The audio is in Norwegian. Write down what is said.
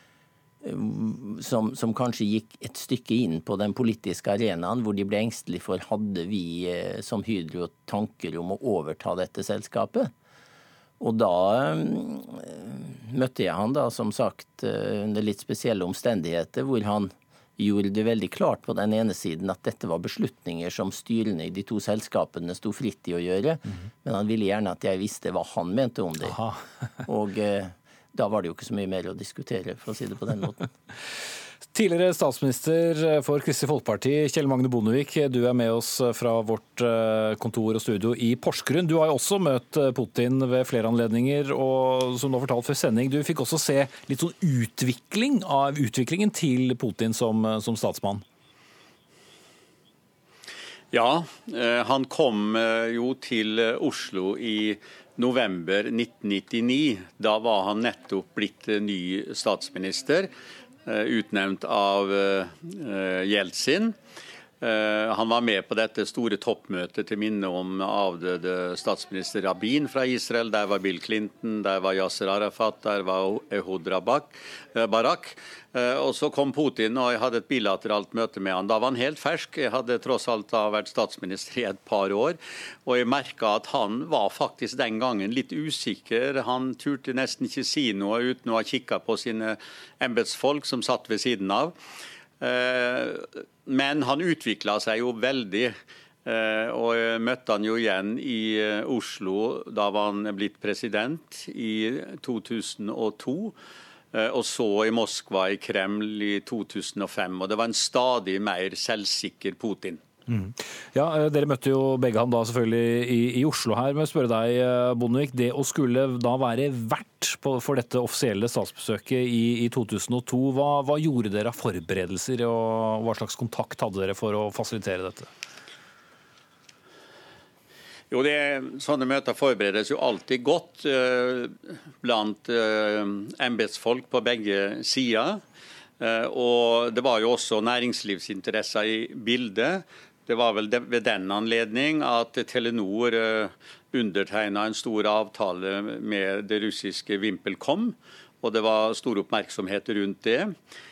som, som, kanskje gikk et stykke inn på den politiske arenaen, hvor de ble engstelige for hadde vi eh, som Hydro tanker om å overta dette selskapet. Og da øh, møtte jeg han da, som sagt, under litt spesielle omstendigheter, hvor han gjorde det veldig klart på den ene siden at dette var beslutninger som styrene i de to selskapene sto fritt i å gjøre, mm -hmm. men han ville gjerne at jeg visste hva han mente om det. og da var det jo ikke så mye mer å diskutere, for å si det på den måten. Tidligere statsminister for Kristelig Folkeparti, Kjell Magne Bondevik. Du er med oss fra vårt eh, kontor og studio i Porsgrunn. Du har jo også møtt eh, Putin ved flere anledninger, og som du har fortalt før sending, du fikk også se litt sånn utvikling av utviklingen til Putin som, eh, som statsmann. Ja, han kom jo til Oslo i november 1999. Da var han nettopp blitt ny statsminister. Eh, utnevnt av eh, Jeltsin. Eh, han var med på dette store toppmøtet til minne om avdøde statsminister Rabin fra Israel. Der var Bill Clinton, der var Yasser Arafat, der var Ehud Barak. Og så kom Putin, og jeg hadde et bilateralt møte med han. Da var han helt fersk. Jeg hadde tross alt da vært statsminister i et par år. Og jeg merka at han var faktisk den gangen litt usikker. Han turte nesten ikke si noe uten å ha kikka på sine embetsfolk som satt ved siden av. Eh, men han utvikla seg jo veldig. Eh, og møtte han jo igjen i eh, Oslo. Da var han blitt president i 2002. Og så i Moskva, i Kreml, i 2005. Og det var en stadig mer selvsikker Putin. Mm. Ja, eh, Dere møtte jo begge ham da selvfølgelig i, i Oslo her. Men spørre deg, eh, Bondevik, det å skulle da være vert på, for dette offisielle statsbesøket i, i 2002, hva, hva, gjorde dere av forberedelser, og hva slags kontakt hadde dere for å fasilitere dette? Jo, det, Sånne møter forberedes jo alltid godt eh, blant eh, embetsfolk på begge sider. Eh, og Det var jo også næringslivsinteresser i bildet. Det var vel ved den anledning at Telenor eh, undertegna en stor avtale med det russiske VimpelCom, og det var stor oppmerksomhet rundt det.